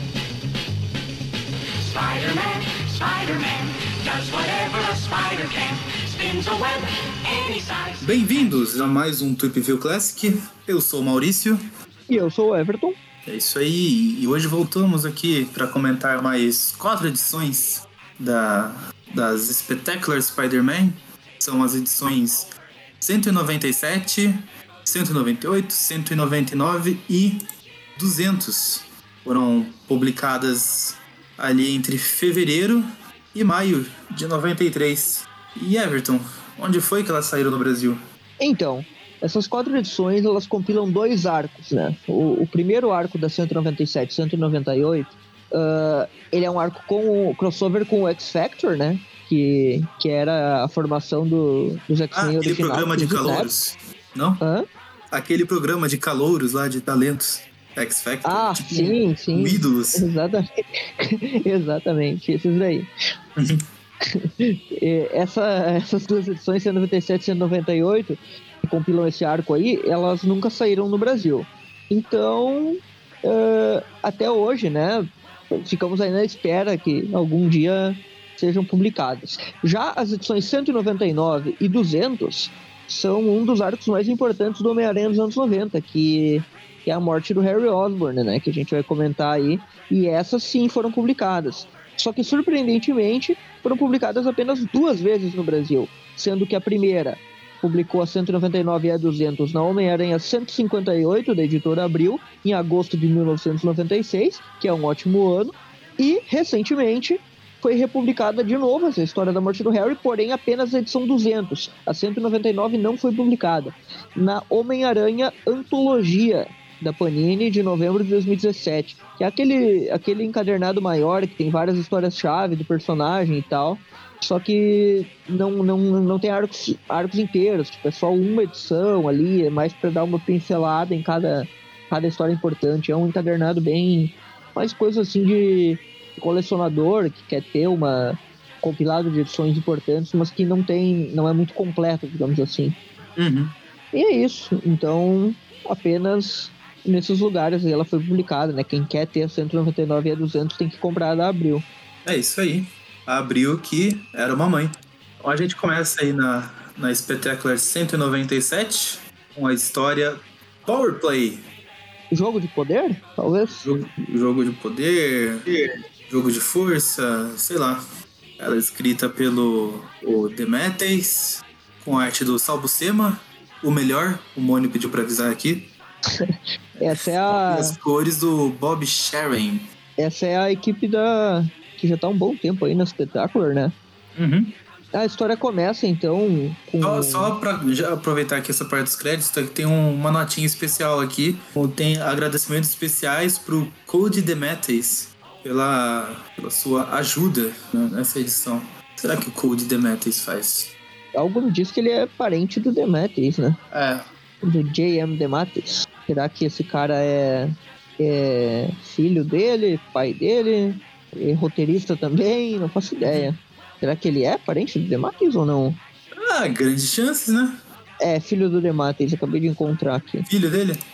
Spider-Man, Spider-Man, does whatever a spider can. Spins a web any size. Bem-vindos a mais um Tweep View Classic. Eu sou o Maurício. E eu sou o Everton. É isso aí. E hoje voltamos aqui para comentar mais quatro edições da, das Spectacular Spider-Man. São as edições 197, 198, 199 e 200. Foram publicadas ali entre fevereiro e maio de 93. E Everton, onde foi que elas saíram no Brasil? Então, essas quatro edições elas compilam dois arcos, né? O, o primeiro arco da 197 198, uh, ele é um arco com o crossover com o X Factor, né? Que, que era a formação do, dos Ah, X-Men aquele original. programa de Snap. Não? Hã? Aquele programa de calouros lá de talentos. X Factor. Ah, tipo, sim, sim. Ídolos. Exatamente. Exatamente, esses daí. Uhum. Essa, essas duas edições, 197 e 198, que compilam esse arco aí, elas nunca saíram no Brasil. Então, eh, até hoje, né, ficamos aí na espera que algum dia sejam publicadas. Já as edições 199 e 200 são um dos arcos mais importantes do Homem-Aranha dos anos 90, que, que é a morte do Harry Osborn, né, que a gente vai comentar aí, e essas sim foram publicadas. Só que, surpreendentemente, foram publicadas apenas duas vezes no Brasil, sendo que a primeira publicou a 199 e a 200 na Homem-Aranha 158, da editora Abril, em agosto de 1996, que é um ótimo ano, e, recentemente, foi republicada de novo essa história da morte do Harry, porém apenas a edição 200. A 199 não foi publicada. Na Homem-Aranha Antologia da Panini de novembro de 2017, que é aquele, aquele encadernado maior que tem várias histórias-chave do personagem e tal. Só que não, não, não tem arcos, arcos inteiros, tipo, é só uma edição ali, é mais para dar uma pincelada em cada, cada história importante. É um encadernado bem. mais coisa assim de colecionador que quer ter uma compilado de edições importantes, mas que não tem, não é muito completo, digamos assim. Uhum. E é isso. Então, apenas nesses lugares aí ela foi publicada, né? Quem quer ter a 199 e a 200 tem que comprar da Abril. É isso aí. Abriu que era uma mãe. Então a gente começa aí na, na Spectacular 197 com a história Powerplay. Jogo de poder? Talvez? Jogo, jogo de poder, jogo de força, sei lá. Ela é escrita pelo o Demetes, com a arte do Salbucema, o melhor, o Mônio pediu pra avisar aqui. Essa é a, as cores do Bob Sharon. essa é a equipe da. que já tá um bom tempo aí na Spectacular, né? Uhum. A história começa então com. Só, só pra já aproveitar aqui essa parte dos créditos, tá, tem um- uma notinha especial aqui. Tem agradecimentos especiais pro Code Demetes pela, pela sua ajuda né, nessa edição. Será que o Code Demetes faz? Algo me diz que ele é parente do Demetrius, né? É, Do J.M. Demetrius. Será que esse cara é, é filho dele, pai dele, é roteirista também? Não faço ideia. Será que ele é parente do Demetrius ou não? ah, grandes chances, né? É, filho do Demetrius, acabei de encontrar aqui. Filho dele?